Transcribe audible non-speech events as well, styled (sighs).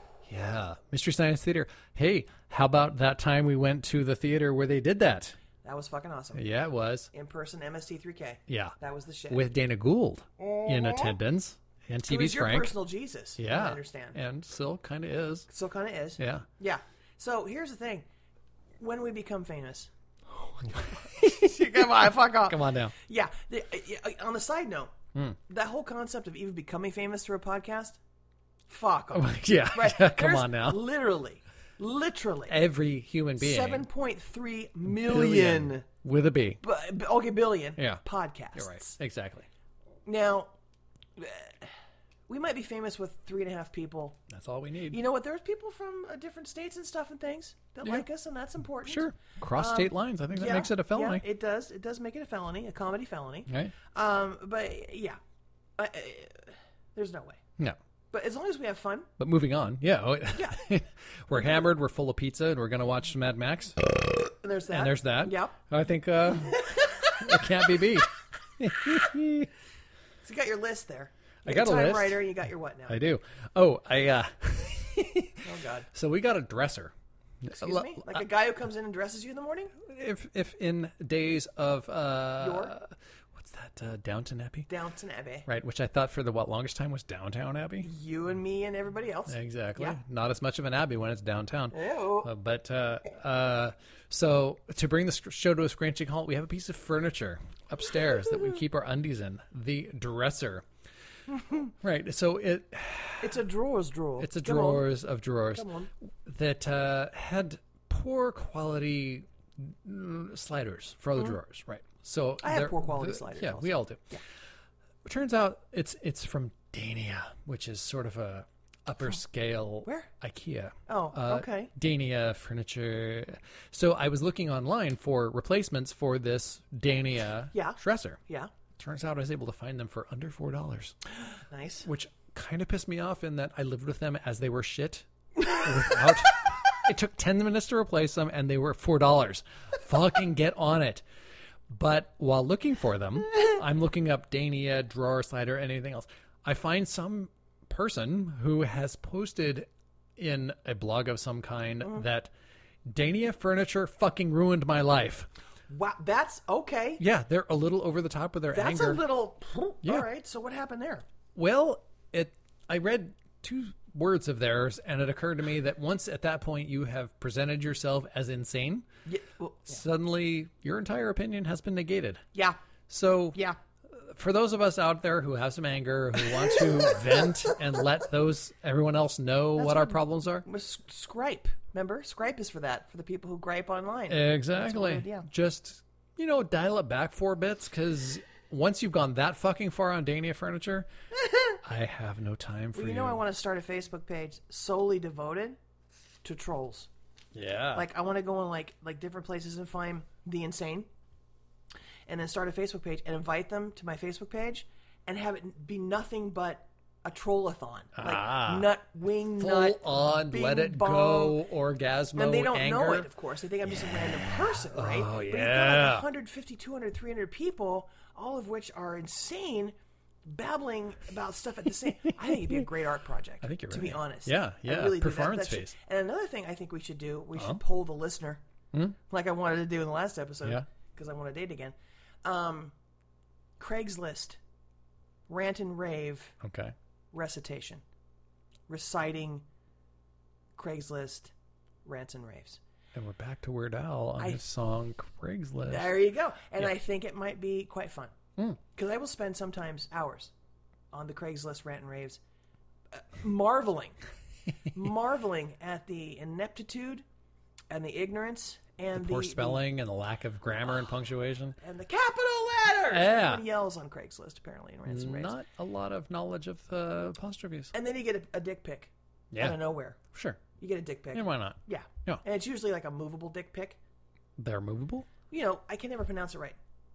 Yeah. Mystery Science Theater. Hey, how about that time we went to the theater where they did that? That was fucking awesome. Yeah, it was. In person MST3K. Yeah. That was the shit. With Dana Gould in attendance and He TV's was your Frank. personal Jesus. yeah. I understand. And still kind of is. Still kind of is. Yeah. Yeah. So here's the thing: when we (laughs) become famous, (laughs) come on, fuck off. Come on Hmm. now. Yeah. The, uh, uh, on a side note, that whole concept of even becoming famous through a podcast, fuck (laughs) (laughs) off. yeah. Right. Come There's on now. Literally, literally, Every human being. seven point three billion million. With a B. bu- bu- okay, billion. Yeah. Podcasts. You're right. Exactly. Now, uh, we might be famous with three and a half people. That's all we need. You know what? There's people from uh, different states and stuff and things that like us, and that's important. sure. Cross state lines. I think that Um, Yeah, makes it a felony. Yeah, it does. It does make it a felony, a comedy felony. right? Um, but yeah, I, I- there's no way. No. But as long as we have fun, But moving on. Yeah. oh, Yeah. (laughs) we're hammered. We're full of pizza and we're going to watch Mad Max. and there's that. And there's that. Yep. I think uh, it can't be beat. So you got your list there. You I got your a time list. writer, and you got your what now? (laughs) I do. Oh, I. Uh, Oh God. so we got a dresser. Uh, Excuse L- me. Like a guy who comes in and dresses you in the morning. If if in days of uh, Your? what's that uh, Downton Abbey, Downton Abbey. right? Which I thought for the what longest time was Downtown Abbey. You and me and everybody else. Exactly. Yeah. Not as much of an abbey when it's downtown. Ew. Uh, but uh, uh, so to bring this show to a screeching halt, we have a piece of furniture upstairs (laughs) that we keep our undies in the dresser. right. So it It's a drawers drawer. it's a Come on. drawers of drawers on. that uh, had poor quality mm, sliders for all the drawers. Right. So Mm-hmm. I have they're- poor quality the- sliders Yeah, also. we all do. It turns out it's it's from Dania, which is sort of a upper scale Where? IKEA Oh, uh, okay. Dania furniture. So I was looking online for replacements for this Dania Yeah. dresser. Yeah. Turns out I was able to find them for under four dollars, Nice. which kind of pissed me off in that I lived with them as they were shit. (laughs) Without, it took ten minutes to replace them, and they were four dollars. Fucking get on it. But while looking for (laughs) them, I'm looking up Dania drawer slider, anything else. I find some person who has posted in a blog of some kind Mm. that Dania furniture fucking ruined my life. Wow. That's okay. Yeah, they're a little over the top with their That's anger. a little. Yeah. All right. So what happened there? well, it. I read two words of theirs, and it occurred to me that once at that point you have presented yourself as insane, Yeah. well, suddenly your entire opinion has been negated. yeah. So Yeah. for those of us out there who have some anger, who want (laughs) to vent and let those everyone else know what, our problems are. With S- Scripe. Remember, Scripe is for that for the people who gripe online. Exactly. That's what I- yeah. Just you know, dial it back four bits because once you've gone that fucking far on Dania furniture, (laughs) I have no time for you you. know, I want to start a Facebook page solely devoted to trolls. yeah, Like, I want to go on like like different places and find the insane, and then start a Facebook page and invite them to my Facebook page, and have it be nothing but a trollathon, like Ah. nut wing full nut on, bing let it bong. go, orgasmo, And they don't anger. know it, of course. They think I'm just a random person, right? Oh, but you've got yeah. like 150, 200, 300 people, all of which are insane, babbling about stuff at (laughs) the same. I think it'd be a great art project. I think you're to be right. honest. Yeah, I yeah, really do. That- performance that should- based. Uh-huh. And another thing I think we should do, we should poll the listener, like I wanted to do in the last episode, Hmm? Yeah. because I want to date again. Um, Craigslist, rant and rave Okay, recitation, reciting Craigslist rants and raves. and we're back to Weird Al on I- his song Craigslist. There you go. And I think it might be quite fun Hmm. because I will spend sometimes hours on the Craigslist rant and raves, uh, (laughs) marveling, marveling at the ineptitude and the ignorance and the, Poor the- spelling and the lack of grammar (sighs) and punctuation. and the capital letters. Yeah. Everyone yells on Craigslist apparently in rants and raves. Not a lot of knowledge of the apostrophes. And then you get a, a dick pic out Yeah, of nowhere. sure. You get a dick pic. And why not? Yeah. Yeah. And it's usually like a movable dick pic. They're movable You know, I can never pronounce it right.